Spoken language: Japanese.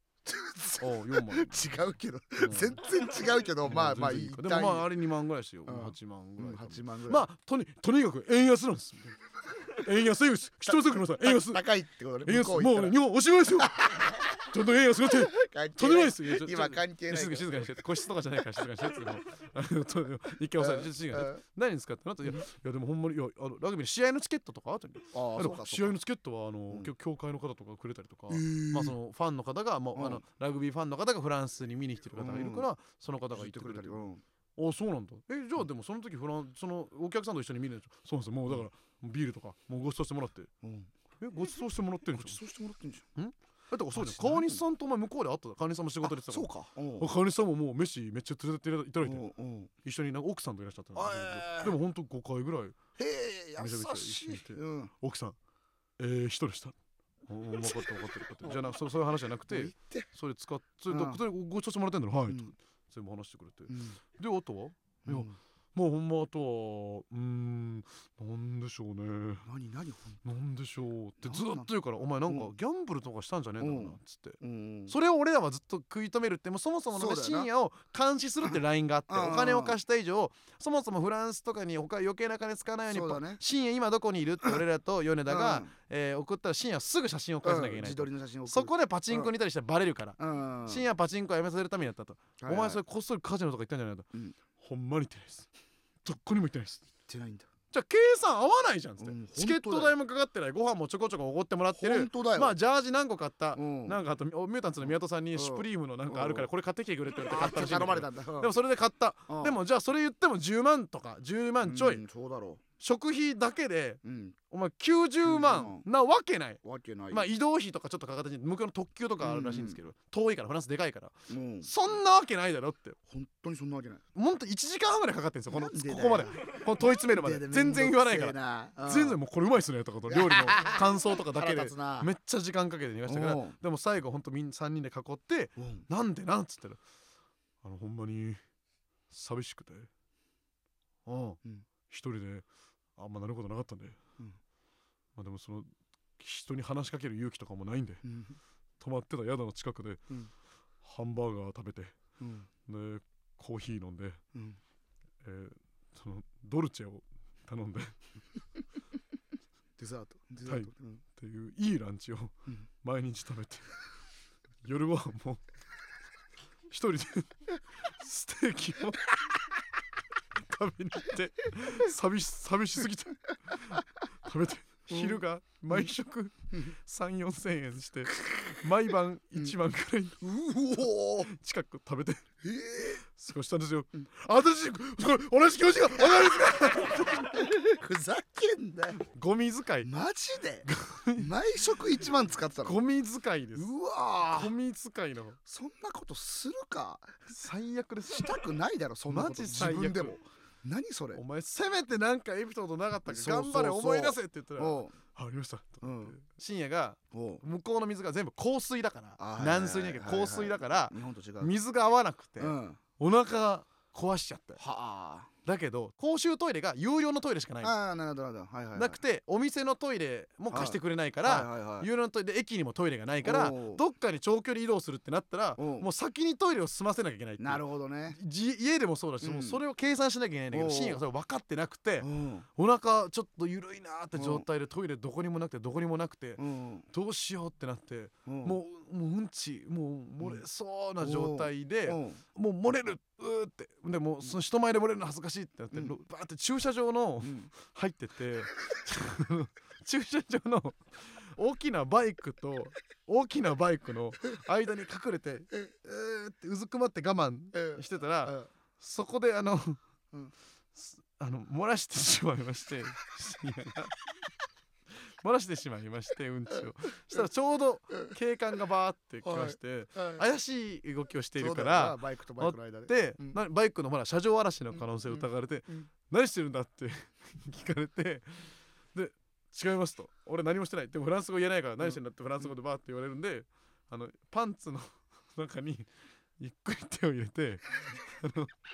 たああ4枚、違うけどうん全然違うけどまあまあ全然一いいかでも旦まああれ2万ぐらいですよ、うん8万ぐうらいんかな、 8万ぐらいまあとにとにかく円安なんです 円安円安一つください円安高いってこと円ね向安こもうう行ったね日本おしまいですよちょっと円安 になってらとんでもないで関すよいやちょ今ちょ関係ない静からかに静かにして個室とかじゃないから静かにしてってもうあの と一回押さえてちょっと静か係なにいしてうん何に使ったのといやいやでもほんまにいやあのラグビーの試合のチケットとかあとにあああそのうか試合そうのかチケットはあの、うん今日協会の方とかくれたりとか、えーまあそのファンの方がもう、あうのんラグビーファンの方がフランスに見に来てる方がいるから、その方が言ってくれたりうんあそうなんだえじゃあでもその時フランそのお客さんと一緒に見るんでしょそうなんですよもうだからビールとかもうご馳走してもらってうんえご馳走してもらってるんごでちしょそうしてもらってんじだってそうじゃんマジ川西さんとお前向こうで会った川西さんも仕ゃん事であさそうかうんあ川西さんももう飯めっちゃ連れてっていただいてうんうん一緒になんか奥さんといらっしゃったんですあけどでもほんと5回ぐらいへえめちゃめちゃ優一緒しにいいてうん奥さんえー、人でしたおお分かった分かった分か ったじゃあなそそういう話じゃなくて行ってそれ使ってそれとうんそれごちそうしてもらってんだろはうい、ん全部話してくれてうんであとはういやんまあほんまあとはうーんなんでしょうね何何ほなんんでしょうってなんずなんっと言うからお前なんかうんギャンブルとかしたんじゃねえんだろうなうんっつってうんそれを俺らはずっと食い止めるってもうそもそものねそうだよな深夜を監視するってラインがあってうんお金を貸した以上そもそもフランスとかに他余計な金使わないようそうにだね深夜今どこにいるって俺らと米田うがんえー送ったら深夜すぐ写真を返さなきゃいけうんない自撮りの写真を送るそこでパチンコにいたりしたらバレるからうん深夜パチンコをやめさせるためにやったとお前それれこっそりカジノとか行ったんじゃないのとうんほんまに行ってないですどっこにも行ってないですってないんだじゃあ計算合わないじゃんっつって、うんチケット代もかかってないご飯もちょこちょこおごってもらって本る当だよまあジャージ何個買った、うんなんかあとミュータンツの宮戸さんうにんシュプリームのなんかあるからこれ買ってきてくれって言われて買あったらしいんだけ頼どまれたんだでもそれで買った、うんでもじゃあそれ言っても10万とか10万ちょい、うんそうだろ食費だけでうんお前90万なわけない、わけないまあ移動費とかちょっとかかったし向こうの特急とかあるらしいんですけど、遠いからフランスでかいからもうそんなわけないだろって本当にそんなわけないほんと1時間半ぐらいかかってるんですよこのなんでだよここまでこの問い詰めるまで全然言わないからら全然もうこれうまいっすねとかと料理の感想とかだけで腹立つなめっちゃ時間かけて逃がしたからでも最後ほんとみんな3人で囲って「なんでなん?」っつったら「あのほんまに寂しくてうんうん一人であんまなることなかったんで、うんまあでもその人に話しかける勇気とかもないんで泊まってた宿の近くで、うんハンバーガー食べてでコーヒー飲んで、えーそのドルチェを頼んで っデザートデザートていういいランチをうん毎日食べて、夜はもう一人でステーキを食べに行って寂し寂しすぎて食べてうん昼が毎食うん3 4千円して毎晩1万くらいうおー近く食べてえー過ごしたんですよ。うん私これ同じ気持ちが同じふざけんなよゴミ使いマジで毎食1万使ってたのゴミ使いです。うわゴーミ使いのそんなことするか最悪です。したくないだろそんなことマジ最自悪分でも何それお前せめてなんかエピソードなかったかそうそう頑そう張れ思い出せって言ったらおうあありましたとか言ってう深夜がおう向こうの水が全部硬水だかあらーはいはいはい軟水だけど硬水だから日本と違う水が合わなくてうんはお腹壊しちゃったよあだけど公衆トイレが有料のトイレしかないのああなるほどなるほどはいはいはいなくてお店のトイレも貸してくれないからはいはいはい有料のトイレで駅にもトイレがないからおうどっかに長距離移動するってなったらおうもう先にトイレを済ませなきゃいけないっていうなるほどねじ家でもそうだし、うんもうそれを計算しなきゃいけないんだけおうどおう深夜がそれ分かってなくてうんお腹ちょっとゆるいなーって状態でトイレどこにもなくてどこにもなくてうんどうしようってなってうんもうもううんちもう漏れそうな状態うでんもう漏れるうーってでもうその人前で漏れるの恥ずかしいってなってうんろバーって駐車場のうん入ってて 駐車場の大きなバイクと大きなバイクの間に隠れてうーってうずくまって我慢うんしてたらそこであの、うんすあの漏らしてしまいまして深夜が漏らしてしまいましてうんちをしたらちょうど警官がバーって来まして、はい怪しい動きをしているかそうだよらなバイクとバイクの間でで、うんなバイクのほら車上荒らしの可能性を疑われて、うん何してるんだって 聞かれてで違いますと俺何もしてないでもフランス語言えないから何してるんだってフランス語でバーって言われるんであのパンツの 中にゆっくり手を入れて